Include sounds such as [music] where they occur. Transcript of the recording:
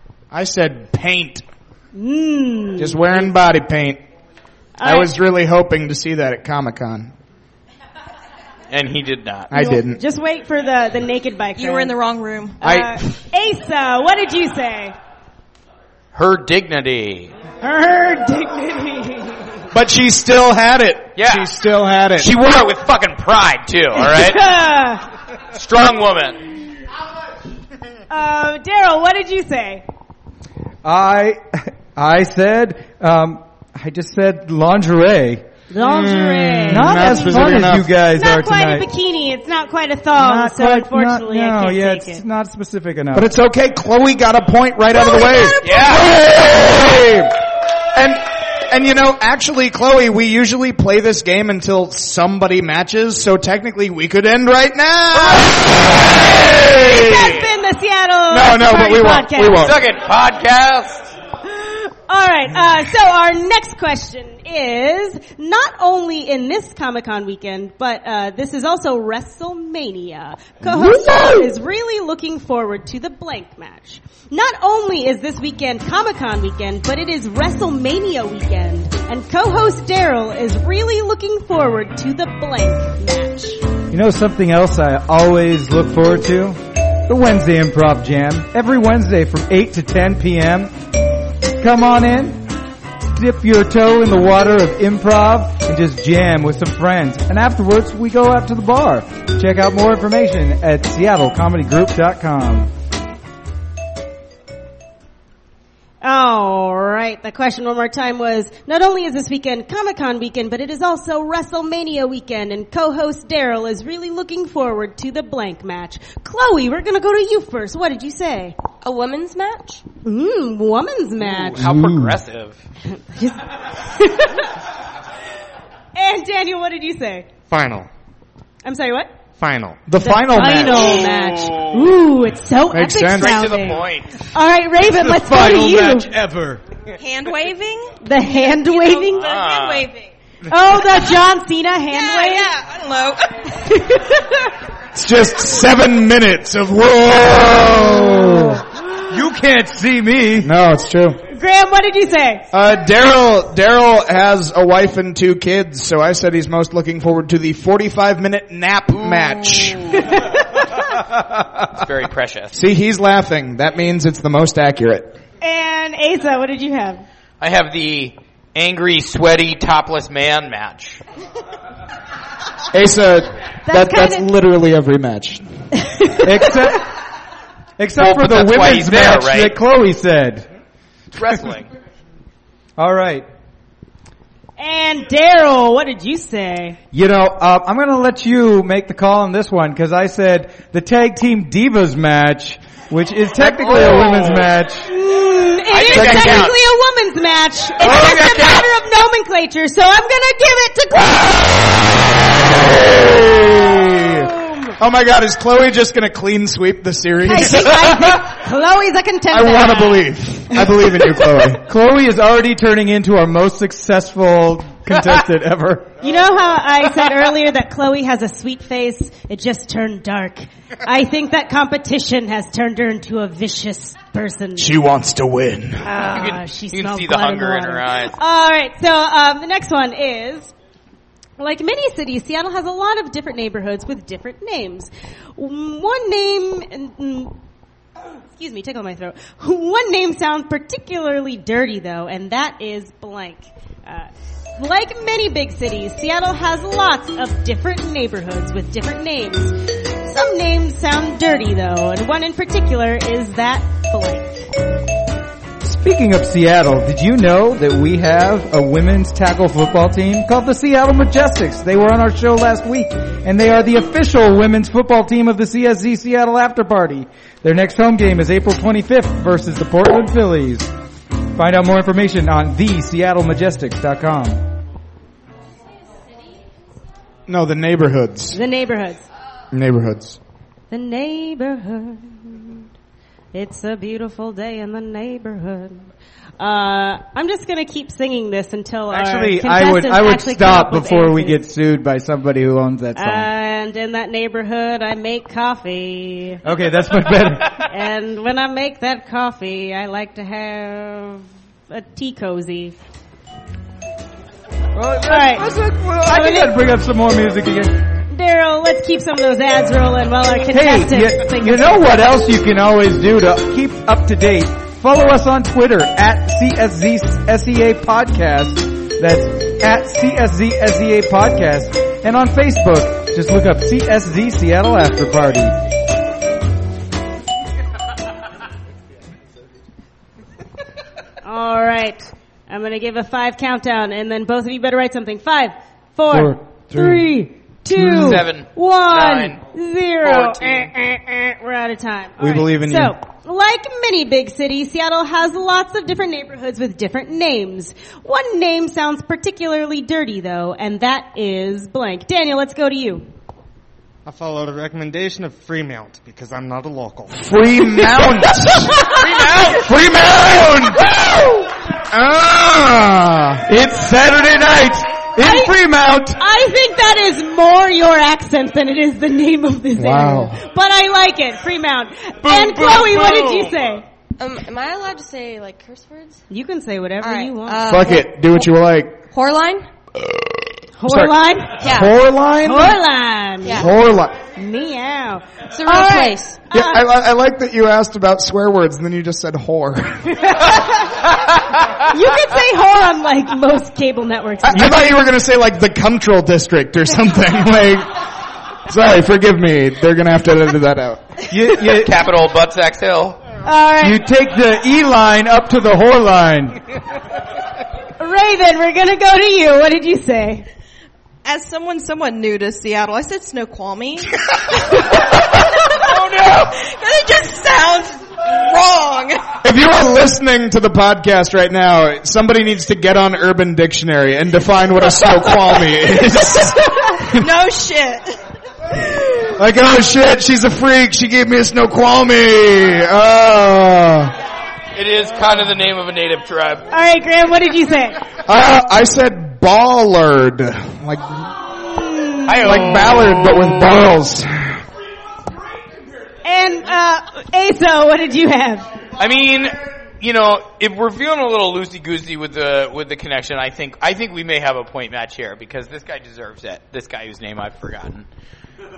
I said paint. Mm. Just wearing body paint. All I right. was really hoping to see that at Comic Con. And he did not. I didn't. Just wait for the the naked bike. Uh, You were in the wrong room. I- Asa, what did you say? Her dignity. Her dignity. But she still had it. Yeah. She still had it. She wore it with fucking pride too. All right. [laughs] Strong woman. uh, Daryl, what did you say? I I said um, I just said lingerie. Lingerie. Not Hmm. not as specific fun enough. as you guys Not are quite tonight. a bikini. It's not quite a thong. Not so quite- unfortunately, not, no, I can't yeah, take it's it. not specific enough. But it's okay. Chloe got a point right out of the way. Yeah. Hey! And and you know, actually, Chloe, we usually play this game until somebody matches. So technically, we could end right That's now. been the Seattle. No, no, but Party we won't. Podcast. We won't. Second podcast. All right. Uh, so our next question is not only in this Comic Con weekend, but uh, this is also WrestleMania. Co-host Sean is really looking forward to the blank match. Not only is this weekend Comic Con weekend, but it is WrestleMania weekend, and co-host Daryl is really looking forward to the blank match. you know something else I always look forward to? The Wednesday Improv Jam. Every Wednesday from 8 to 10 p.m. Come on in. Dip your toe in the water of improv. and just jam with some friends. And afterwards, we go out to the bar. Check out more information at seattlecomedygroup.com. All right. The question one more time was, not only is this weekend Comic Con weekend, but it is also WrestleMania weekend, and co-host Daryl is really looking forward to the blank match. Chloe, we're gonna go to you first. What did you say? A women's match? Mmm, woman's match. How progressive. [laughs] And Daniel, what did you say? Final. I'm sorry, what? Final. The, final, match. Final match. Ooh, it's so Makes epic sense. Right to the sounding. point. All right, Raven, let's go to Final you. match ever. Hand waving? The hand [laughs] waving. The hand waving. Oh, the John Cena hand Yeah, wave. yeah, I don't [laughs] know. It's just seven minutes of whoa. You can't see me. No, it's true. Graham, what did you say? Uh, Daryl, Daryl has a wife and two kids, so I said he's most looking forward to the 45 minute nap match. It's very precious. See, he's laughing. That means it's the most accurate. And Asa, what did you have? I have the angry, sweaty, topless man match. Asa, that, That's that's kinda- literally every match. Except, except Well, for but the that's why women's he's there, match right? that Chloe said. It's wrestling. All right. [laughs] And Daryl, what did you say? You know, uh, I'm going to let you make the call on this one because I said the tag team divas match, which is technically a women's Oh. match. Mm, it is that technically counts. a woman's match. It's that just a matter of nomenclature, so I'm gonna give it [laughs] to Chloe. Oh my god, is Chloe just gonna clean sweep the series? [laughs] I think, I think Chloe's a I contender. wanna believe. I believe in you, Chloe. Chloe is already turning into our most successful contestant [laughs] ever. You know how I said earlier that Chloe has a sweet face? It just turned dark. I think that competition has turned her into a vicious person. She wants to win. Ah, You can- she you can smells see the blood and hunger in water. her eyes. All right, so um, the next one is. Like many cities, Seattle has a lot of different neighborhoods with different names. One name, mm, excuse me, tickle my throat. One name sounds particularly dirty though, and that is blank. Uh, like many big cities, Seattle has lots of different neighborhoods with different names. Some names sound dirty though, and one in particular is that blank. Speaking of Seattle, did you know that we have a women's tackle football team called the Seattle Majestics? They were on our show last week, and they are the official women's football team of the CSZ Seattle After Party. Their next home game is April 25th versus the Portland Phillies. Find out more information on theseattlemagistics.com. No, the neighborhoods. The neighborhoods. Neighborhoods. The neighborhood. It's a beautiful day in the neighborhood. Uh, I'm just gonna keep singing this until Actually, our I would contestants I would actually come stop up with before we answers. Uh, get sued by somebody who owns that song. And in that neighborhood, I make coffee. okay, that's much better. and when I make that coffee, I like to have a tea cozy. [laughs] Well, All right. that's- that's- well, I think I'd bring up some more music again. Daryl, let's keep some of those ads rolling while our Hey, contestants you, sing you this know what else you can always do to keep up to date? Follow us on Twitter at CSZSEA E Podcast. That's at CSZSEA E Podcast. And on Facebook, just look up CSZ Seattle After Party. All right. I'm going to give a five countdown, and then both of you better write something. Five, four, Four, three, two, Seven, one, nine, zero. fourteen. Eh, eh, eh, We're out of time. All We right. believe in so, like many big cities, Seattle has lots of different neighborhoods with different names. One name sounds particularly dirty, though, and that is blank. Daniel, let's go to you. I followed a recommendation of Fremont because I'm not a local. Free Mount! Free Mount! ah! It's Saturday night in I- Fremont! I think that is more your accent than it is the name of this Wow. area. But I like it, Fremont. and Chloe, what did you say? [laughs] Um, am I allowed to say, like, curse words? You can say whatever uh, All right, you want. uh, Fuck it, do what you like. Whoreline? Horline? Yeah. Coraline? Horline. Yeah. Coraline. Meow. It's a real All right. place. Uh. Yeah, I, li- I like that you asked about swear words and then you just said whore. I, You can say whore on like most cable networks. I thought you were gonna say like the Cumtrol district or something. [laughs] like, sorry, forgive me. They're gonna have to edit that out. You, you, Capital Buttsack Hill. Alright. you take the E line up to the whore line. Raven, we're gonna go to you. What did you say? As someone somewhat new to Seattle, I [laughs] said Snoqualmie. [laughs] oh no! It just sounds wrong. If you are listening to the podcast right now, somebody needs to get on Urban Dictionary and define what a Snoqualmie is. [laughs] No shit. like, oh shit, she's a freak. She gave me a Snoqualmie. Oh. It is kind of the name of a native tribe. Alright, Graham, what did you say? Ah, Uh, I said ballard, like I like ballard, but with balls. And uh Aso, what did you have? I mean, you know, if we're feeling a little loosey goosey with the with the connection, I think I think we may have a point match here because this guy deserves it. This guy whose name I've forgotten.